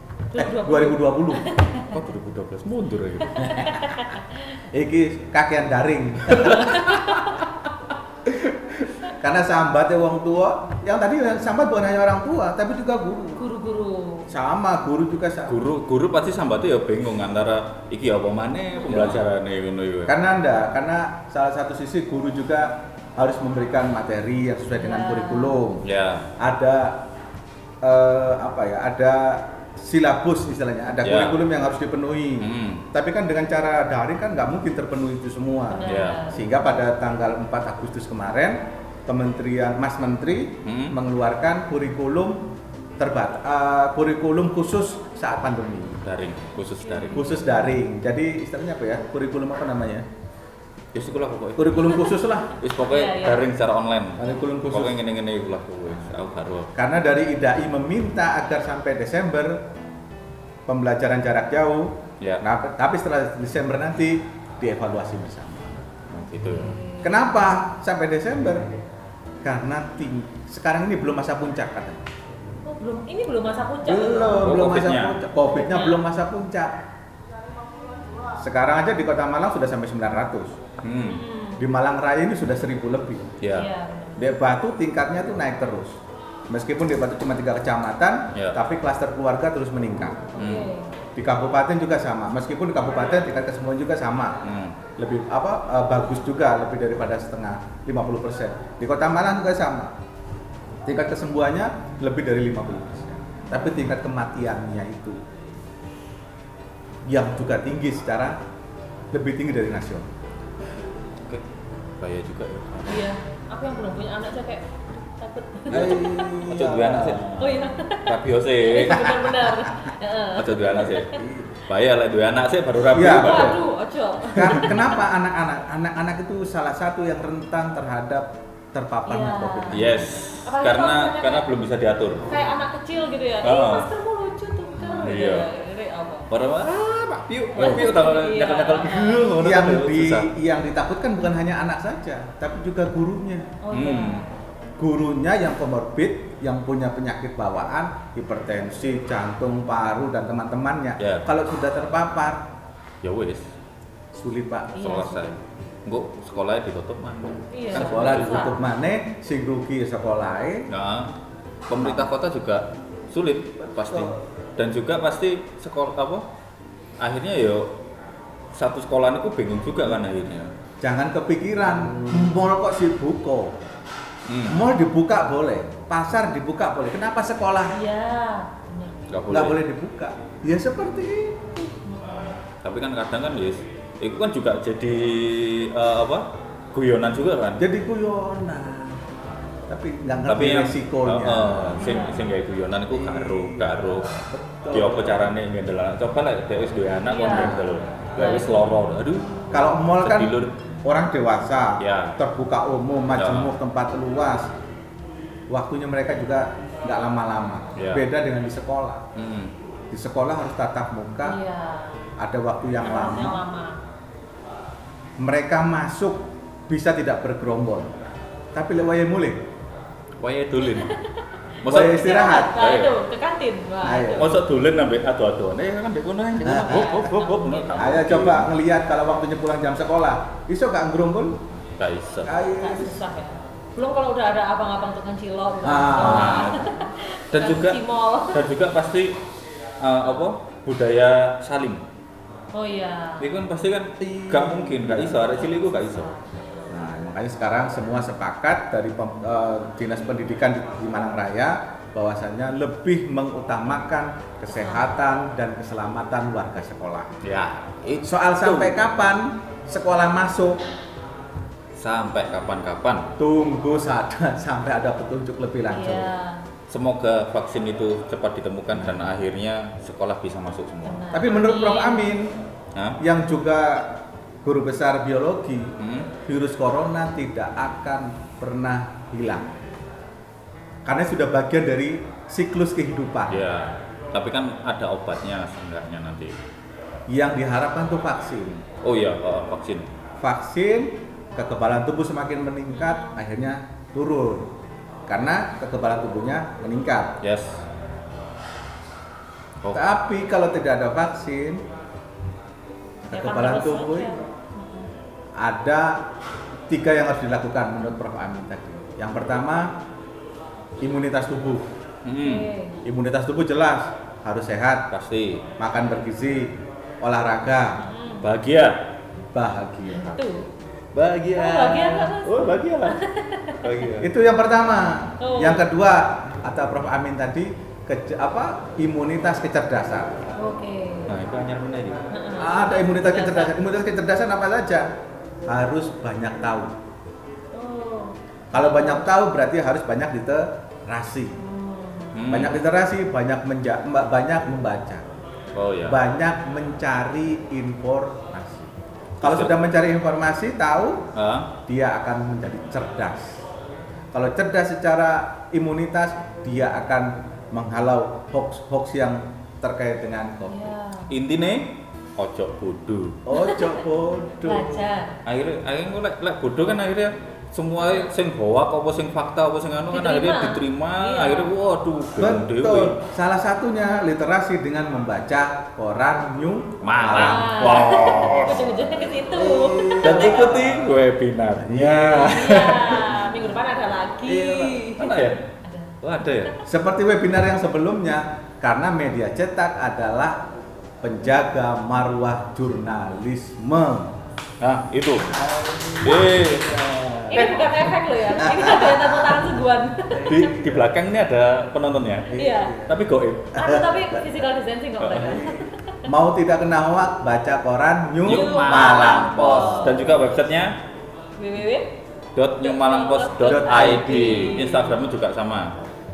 Eh, 2020. Kok 2012 mundur ya? Iki kakean daring. Karena sambatnya wong tua, yang tadi yang sambat bukan hanya orang tua, tapi juga guru. Guru-guru. Sama, guru juga sama. Guru guru pasti sambatnya ya bingung antara iki apa maneh pembelajaran ngono iku. Karena enggak, karena salah satu sisi guru juga harus memberikan materi yang sesuai dengan Ya. kurikulum. Ya. Ada eh, apa ya ada silabus istilahnya ada Ya. kurikulum yang harus dipenuhi Hmm. tapi kan dengan cara daring kan nggak mungkin terpenuhi itu semua. Ya. sehingga pada tanggal 4 Agustus kemarin Kementerian Mas Menteri Hmm. mengeluarkan kurikulum terbat eh, kurikulum khusus saat pandemi daring khusus daring khusus daring jadi istilahnya apa ya kurikulum apa namanya ya sekolah pokoknya kurikulum khusus lah Wis pokoknya Iya, iya. daring secara online kurikulum khusus pokoknya ngene-ngene iku lah pokoknya aku karo Karena dari IDAI meminta agar sampai Desember pembelajaran jarak jauh. Ya. Nah, tapi setelah Desember nanti dievaluasi bersama. Nah, gitu ya Kenapa sampai Desember? Karena ting sekarang ini belum masa puncak katanya. Belum ini belum masa puncak. Belum, belum masa puncak. Covid-nya belum masa puncak. Sekarang aja di Kota Malang sudah sampai 900. hmm. Hmm. Di Malang Raya ini sudah 1000 lebih. ya Iya. Di Batu tingkatnya tuh naik terus. Meskipun di Batu cuma tiga kecamatan, Ya. tapi klaster keluarga terus meningkat. Hmm. Di kabupaten juga sama. Meskipun di kabupaten tingkat kesembuhan juga sama. Hmm. Lebih apa eh, bagus juga lebih daripada setengah 50%. Di Kota Malang juga sama. Tingkat kesembuhannya lebih dari 50%. Tapi tingkat kematiannya itu yang juga tinggi secara lebih tinggi dari nasional. oke bahaya juga ya Iya. Aku yang belum punya anak aja kayak takut. Ojo duwe anak sih. Oh iya. rabio sih Benar-benar. Heeh. ojo duwe anak sih bahaya lah duwe anak sih baru rapi Iya, betul. Waduh, ojo. Kenapa anak-anak anak-anak itu salah satu yang rentan terhadap terpaparnya Iya. COVID. yes Apalagi karena karena kayak- belum bisa diatur Kayak anak kecil gitu ya. Oh. Eh, maskermu lucu tuh kan. Iya. Ini apa? Baru ah Pak Piu, Pak Piu tahu Iya. nyakal-nyakal gitu. yang kan, di susah. yang ditakutkan bukan hanya anak saja, tapi juga gurunya. Oh iya. Hmm. Gurunya yang komorbid, yang punya penyakit bawaan, hipertensi, jantung, paru dan teman-temannya. Ya. Kalau sudah terpapar, Ya wes, sulit pak. Iya. selesai. Engko sekolahnya ditutup mah. Iya. Kan Sekolah ditutup mana, sing rugi sekolah. Nah, pemerintah kota juga sulit pasti. Dan juga pasti sekolah apa? Akhirnya yo satu sekolah itu bingung juga kan akhirnya. Jangan kepikiran, mall kok sibuk kok. Hmm. Mall dibuka boleh, pasar dibuka boleh. Kenapa sekolah Iya. Nggak boleh. boleh dibuka? Ya seperti itu. Tapi kan kadang kan yes, itu kan juga jadi eh, apa? guyonan juga kan. Jadi guyonan. Tapi nggak ngerti Tapi yang resikonya. eh, eh, sing sing gawe guyonan iku karo karo dia carane ngendel anak. Coba lah dia duwe anak kok Iya. ngendel. Lah wis loro. Aduh. Kalau mall kan Sedilur. orang dewasa, Ya. terbuka umum, majemuk, tempat luas. Waktunya mereka juga nggak lama-lama. Ya. Beda dengan di sekolah. Hmm. Di sekolah harus tatap muka, Iya. ada waktu yang Yang lama. Mereka masuk bisa tidak bergerombol, tapi lewat mulai. Wae dolen. Wae istirahat. Ke kantin. Masa dolen ambek adu-aduan. Eh kan dek kono dek kono. Hop hop hop Ayo coba ngelihat kalau waktunya pulang jam sekolah, iso gak bisa. Ayo. Nggak susah ya. Belum kalau udah ada abang-abang tukang cilok. Ah. Dan juga dan juga pasti eh, apa budaya saling. Oh iya. Itu kan pasti kan gak mungkin, gak iso. Arek cilik gak iso. Nah, makanya sekarang semua sepakat dari pem- eh, Dinas Pendidikan di, di Malang Raya bahwasannya lebih mengutamakan kesehatan dan keselamatan warga sekolah. Ya, itu Soal sampai kapan sekolah masuk, sampai kapan-kapan. tunggu saja sampai ada petunjuk lebih lanjut. Iya. Semoga vaksin itu cepat ditemukan dan akhirnya sekolah bisa masuk semua. Tapi menurut Prof. Amin. Hah? yang juga guru besar biologi, Hmm? virus corona tidak akan pernah hilang. Karena sudah bagian dari siklus kehidupan. Ya, tapi kan ada obatnya seenggaknya nanti. Yang diharapkan tuh vaksin. Oh iya, vaksin. Vaksin, kekebalan tubuh semakin meningkat, akhirnya turun. Karena kekebalan tubuhnya meningkat. Yes. Oh, Tapi kalau tidak ada vaksin, Ya, kekebalan terus tubuh aja. ada tiga yang harus dilakukan menurut Prof. Amin tadi. Yang pertama, imunitas tubuh. hmm. Imunitas tubuh jelas harus sehat, pasti makan bergizi, olahraga, Hmm. bahagia. bahagia. Tuh. Bahagia. Oh, bahagia Mas? Oh, bahagia. bahagia. Itu yang pertama. Oh. Yang kedua, kata Prof. Amin tadi, ke, apa imunitas kecerdasan. Oke. Nah, itu hanya ini? Heeh. Ada imunitas kecerdasan. Imunitas kecerdasan apa saja? Harus banyak tahu. Oh. Kalau banyak tahu berarti harus banyak literasi. Hmm. Hmm. Banyak literasi, banyak menja- banyak membaca, Oh ya. banyak mencari informasi. Kalau sudah mencari informasi, tahu Ah, dia akan menjadi cerdas. Kalau cerdas secara imunitas, dia akan menghalau hoax-hoax yang terkait dengan COVID. Iya. intinya ojo bodoh. Ojo bodoh. Belajar. Akhirnya akhirnya lek lek bodoh kan akhirnya semua sing hoak apa sing fakta apa sing anu kan Diterima. akhirnya diterima Iya. akhirnya waduh Betul. dewe. Salah satunya literasi dengan membaca koran New Malang. Ah. Wow. Ujung-ujungnya ke situ. Dan ikuti webinarnya. Iya. Minggu depan ada lagi. Iya, ya? Ada. Oh, ada ya? Seperti webinar yang sebelumnya, karena media cetak adalah penjaga marwah jurnalisme. Nah, itu. Eh, Ini bukan efek loh ya. Ini ada tepuk tangan seguan. di di belakang ini ada penontonnya. Iya. Tapi goib. Ada tapi physical distancing kok mereka. Mau tidak kena hoak, baca koran New, New Malang Post. Dan juga websitenya www. .newmalangpost.id Instagramnya juga sama